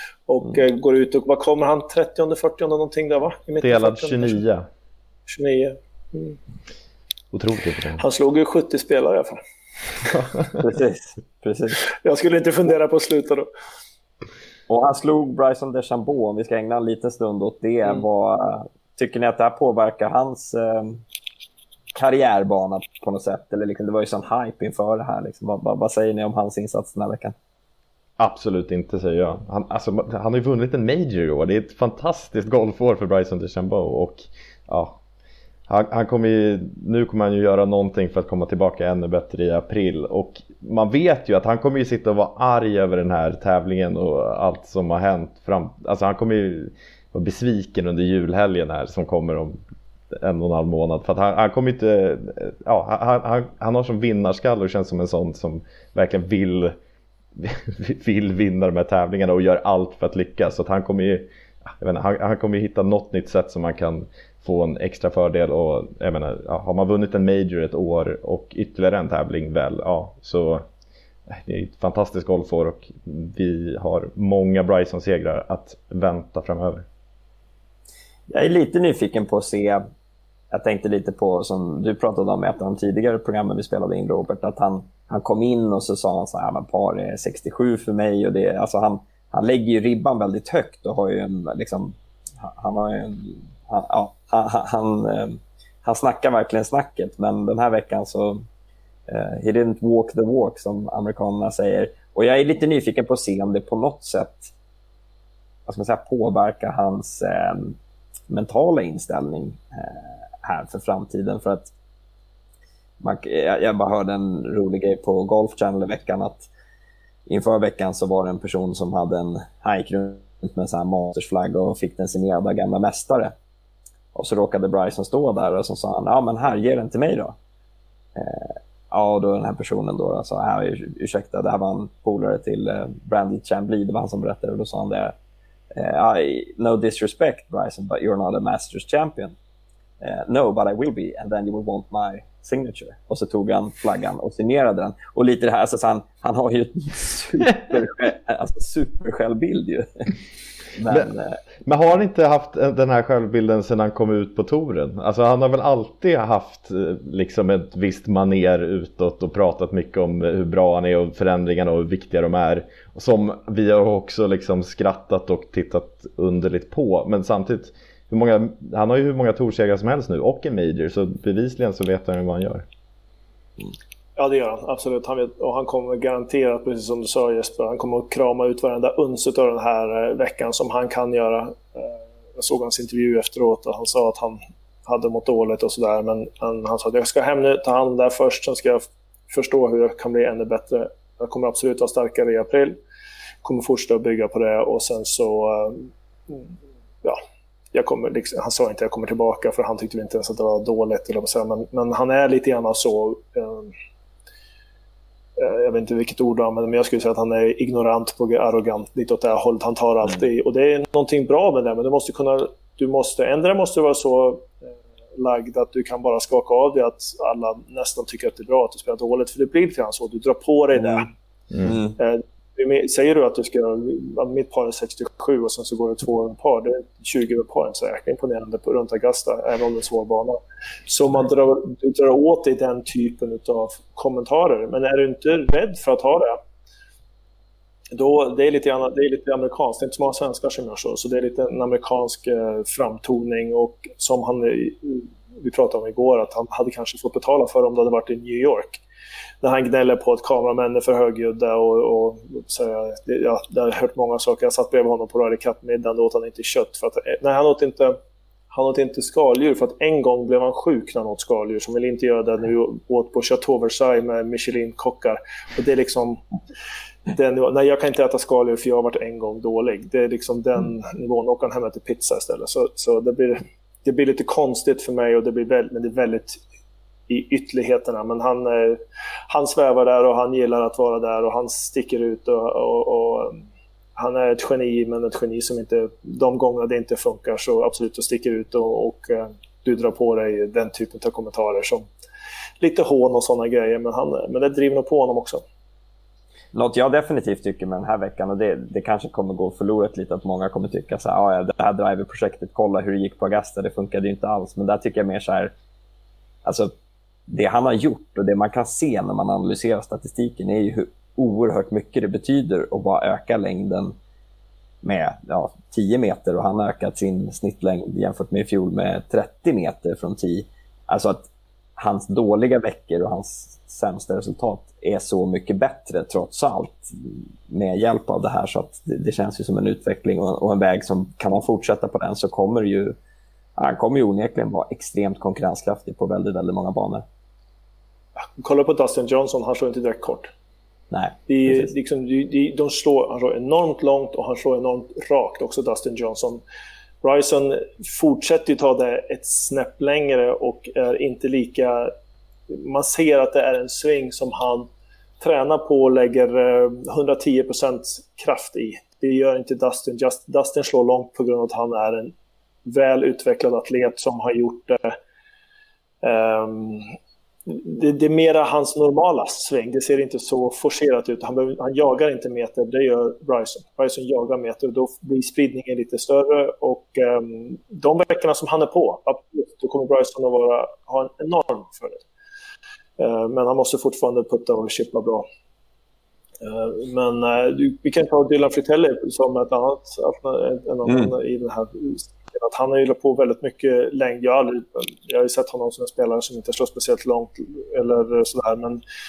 Och Mm. eh, går ut och, vad kommer han? 30 40 någonting där va? Delad 40. 29. 29. Otroligt imponerande. Han slog ju 70 spelare i alla fall. Precis. Precis. Jag skulle inte fundera på att sluta då. Och han slog Bryson DeChambeau, om vi ska ägna en liten stund åt det. Mm. Vad, tycker ni att det här påverkar hans eh, karriärbana på något sätt? Eller liksom, det var ju sån hype inför det här. Liksom. Vad, vad, vad säger ni om hans insats den här veckan? Absolut inte säger jag. Han, alltså, han har ju vunnit en major i år. Det är ett fantastiskt golfår för Bryson DeChambeau och ja, han, han kommer ju, nu kommer han ju göra någonting för att komma tillbaka ännu bättre i april och man vet ju att han kommer ju sitta och vara arg över den här tävlingen och allt som har hänt fram, alltså han kommer ju var besviken under julhelgen här som kommer om en och en halv månad för att han, han kommer inte, ja han, han, han har som vinnarskalle och känns som en sån som verkligen vill vill vinna de här tävlingarna och gör allt för att lyckas. Så att han kommer ju jag menar, han, han kommer ju hitta något nytt sätt som man kan få en extra fördel och jag menar, ja, har man vunnit en major ett år och ytterligare en tävling väl, ja så det är ett fantastiskt golfår och vi har många Bryson-segrar att vänta framöver. Jag är lite nyfiken på att se, jag tänkte lite på som du pratade om i ett av de tidigare programmen vi spelade in Robert, att han, han kom in och så sa han så här, men par är 67 för mig och det, alltså han, han lägger ju ribban väldigt högt och har ju en, liksom, han, har ju en, han, ja, han, han, eh, han, snackar verkligen snacket, men den här veckan så uh, he didn't walk the walk som amerikanerna säger. Och jag är lite nyfiken på att se om det på något sätt vad ska man säga, påverkar hans eh, mentala inställning eh, här för framtiden. För att man, eh, jag, bara hörde en rolig grej på Golf Channel i veckan att inför veckan så var det en person som hade en, han gick runt med en sån här mastersflagga och fick den signerad av gamla mästare. Och så råkade Bryson stå där och så sa han, ja men här, ge den till mig då. Eh, ja, och då den här personen då, då sa, ja, ursäkta, det här var en polare till eh, Brandy Chamblee, det var han som berättade. Och då sa han det, Uh, I, no disrespect Bryson, but you're not a Masters champion. Uh, no, but I will be, and then you will want my signature. Och så tog han flaggan och signerade den. Och lite det här, alltså, han, han har ju en super, alltså, supersjälvbild ju. Men, Men- eh, Men har han inte haft den här självbilden sedan han kom ut på touren? Alltså han har väl alltid haft eh, liksom ett visst maner utåt och pratat mycket om hur bra han är och förändringarna och hur viktiga de är. Som vi har också liksom skrattat och tittat underligt på. Men samtidigt, hur många, han har ju hur många torsegrar som helst nu och en major så bevisligen så vet han ju vad han gör. Ja, det gör han. Absolut. Han vet, och han kommer garanterat, precis som du sa Jesper, han kommer att krama ut varenda uns av den här eh, veckan som han kan göra. Eh, jag såg hans intervju efteråt och han sa att han hade mått dåligt och sådär. Men han, han sa att jag ska hem nu, ta hand om det här först, sen ska jag förstå hur jag kan bli ännu bättre. Jag kommer absolut vara starkare i april. Kommer fortsätta att bygga på det och sen så... Eh, ja, jag kommer, liksom, han sa inte att jag kommer tillbaka för han tyckte inte ens att det var dåligt. Eller vad säga. Men, men han är lite grann så... Eh, jag vet inte vilket ord han använder, men jag skulle säga att han är ignorant på arrogant, lite åt det här hållet. Han tar alltid, och det är någonting bra med det, men du måste kunna, du måste, ändra måste du vara så eh, lagd att du kan bara skaka av dig att alla nästan tycker att det är bra att du spelar dåligt, för det blir lite grann så, du drar på dig det. mm. Eh, du- Säger du att du ska, att mitt par är 67 och sen så går det två över par, det är 20 över par, så jäkla imponerande på, runt Augusta, även om det är en svår bana. Så man drar, du drar åt dig den typen av kommentarer, men är du inte rädd för att ha det, då, det, är lite, det är lite amerikanskt, det är inte så många svenskar som gör så, så det är lite en amerikansk eh, framtoning och som han, eh, vi pratade om igår, att han hade kanske fått betala för om det hade varit i New York när han gnäller på att kameramän är för högljudda och, och så jag, ja, det har jag hört många saker. Jag satt bredvid honom på Ryder Cup-middagen, då åt han inte kött. För att, nej, han åt inte, han åt inte skaldjur för att en gång blev han sjuk när han åt skaldjur. Så han ville inte göra det när vi åt på Chateau Versailles med Michelin-kockar. Och det är liksom den nivån. Nej, jag kan inte äta skaldjur för jag har varit en gång dålig. Det är liksom den nivån. Åker han hem och äter pizza istället. Så, så det, blir, det blir lite konstigt för mig och det blir väldigt, men det är väldigt i ytterligheterna. Men han, eh, han svävar där och han gillar att vara där och han sticker ut och, och, och han är ett geni, men ett geni som inte, de gånger det inte funkar så absolut och sticker ut och, och eh, du drar på dig den typen av kommentarer som lite hån och sådana grejer, men, han, men det driver nog på honom också. Något jag definitivt tycker med den här veckan, och det, det kanske kommer gå förlorat lite, att många kommer tycka så här, ah, ja, det här driverprojektet, kolla hur det gick på Augusta, det funkade ju inte alls. Men där tycker jag mer så här, alltså det han har gjort och det man kan se när man analyserar statistiken är ju hur oerhört mycket det betyder att bara öka längden med ja, 10 meter och han har ökat sin snittlängd jämfört med i fjol med 30 meter från 10. Alltså att hans dåliga veckor och hans sämsta resultat är så mycket bättre trots allt med hjälp av det här. Så att det, det känns ju som en utveckling och, och, en väg som kan man fortsätta på den så kommer ju han kommer ju onekligen vara extremt konkurrenskraftig på väldigt, väldigt många banor. Kolla på Dustin Johnson, han slår inte direkt kort. Nej, de, liksom, de, de slår, han slår enormt långt och han slår enormt rakt också, Dustin Johnson. Bryson fortsätter ju ta det ett snäpp längre och är inte lika... Man ser att det är en sving som han tränar på och lägger 110% eh, kraft i. Det gör inte Dustin. Just, Dustin slår långt på grund av att han är en väl utvecklad atlet som har gjort det um, det, det, är mera hans normala sväng. Det ser inte så forcerat ut. Han, behöver, han jagar inte meter, det gör Bryson. Bryson jagar meter och då blir spridningen lite större. Och um, de veckorna som han är på, då kommer Bryson att vara, ha en enorm fördel. Uh, men han måste fortfarande putta och chippa bra. Uh, men uh, vi kan ta Dylan Fritelli som ett annat, en annan mm. i den här att han har ju på väldigt mycket längd. Jag har, aldrig, jag har ju sett honom som en spelare som inte slår speciellt långt eller sådär. Men